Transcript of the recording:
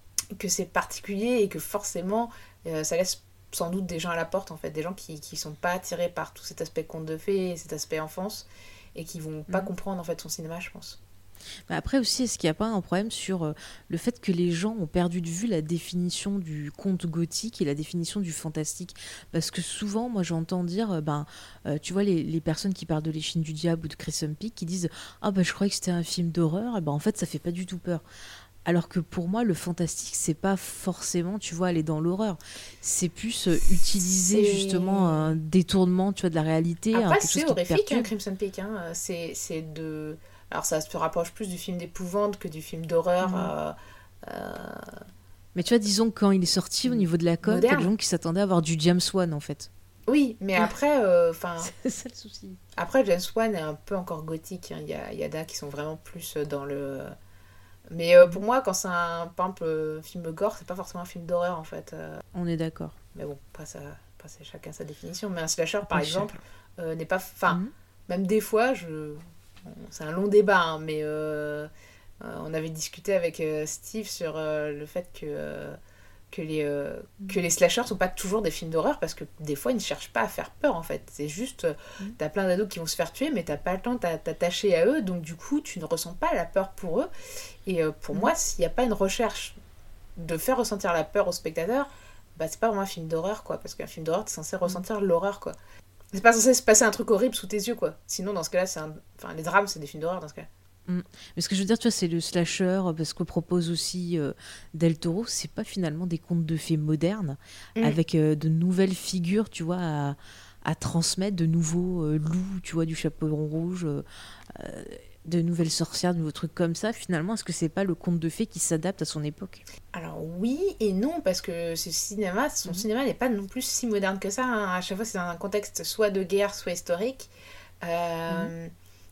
que c'est particulier et que forcément ça laisse sans doute des gens à la porte en fait, des gens qui qui sont pas attirés par tout cet aspect conte de fées, cet aspect enfance et qui vont pas Mhm. comprendre en fait son cinéma je pense. Mais après aussi, est-ce qu'il n'y a pas un problème sur euh, le fait que les gens ont perdu de vue la définition du conte gothique et la définition du fantastique? Parce que souvent, moi j'entends dire, euh, ben, euh, tu vois, les, les personnes qui parlent de l'échine du diable ou de Crimson Peak qui disent Ah, ben je croyais que c'était un film d'horreur, et ben en fait ça fait pas du tout peur. Alors que pour moi, le fantastique, c'est pas forcément, tu vois, aller dans l'horreur. C'est plus euh, utiliser justement un détournement, tu vois, de la réalité. un- Après, c'est horrifique, hein. Crimson Peak. hein. C'est, c'est de. Alors, ça se rapproche plus du film d'épouvante que du film d'horreur. Mhm. euh, euh, Mais tu vois, disons que quand il est sorti au niveau de la com, t'as des gens qui s'attendaient à avoir du James Wan en fait. Oui, mais après, euh, enfin, C'est ça le souci. après James Wan est un peu encore gothique. hein. Il y, a, a qui sont vraiment plus dans le. Mais euh, pour moi, quand c'est un, euh, film gore, c'est pas forcément un film d'horreur en fait. On est d'accord. Mais bon, après, ça, après, c'est chacun sa définition. Mais un slasher, par Oui, exemple, n'est pas. Enfin, Mhm. même des fois, je... c'est un long débat, hein, mais euh, euh, on avait discuté avec euh, Steve sur le fait que, que, les, euh, que les slashers sont pas toujours des films d'horreur parce que des fois, ils ne cherchent pas à faire peur en fait. C'est juste, Mhm. t'as plein d'ados qui vont se faire tuer, mais t'as pas le temps de t'a- t'attacher à eux, donc du coup, tu ne ressens pas la peur pour eux. Et euh, pour Mhm. moi, s'il n'y a pas une recherche de faire ressentir la peur au spectateur, bah, c'est pas vraiment un film d'horreur, quoi. Parce qu'un film d'horreur, t'es censé ressentir l'horreur, quoi. C'est pas censé se passer un truc horrible sous tes yeux, quoi. Sinon, dans ce cas-là, c'est un... Enfin, les drames, c'est des films d'horreur, dans ce cas. Mais ce que je veux dire, tu vois, c'est le slasher, parce que propose aussi euh, Del Toro, c'est pas finalement des contes de fées modernes, Mm. avec euh, de nouvelles figures, tu vois, à, à transmettre, de nouveaux euh, loups, tu vois, du chaperon rouge, euh, euh, de nouvelles sorcières, de nouveaux trucs comme ça. Finalement, est-ce que c'est pas le conte de fées qui s'adapte à son époque? Alors oui et non, parce que ce cinéma, son Mhm. cinéma n'est pas non plus si moderne que ça. hein. À chaque fois, c'est dans un contexte soit de guerre, soit historique. Euh,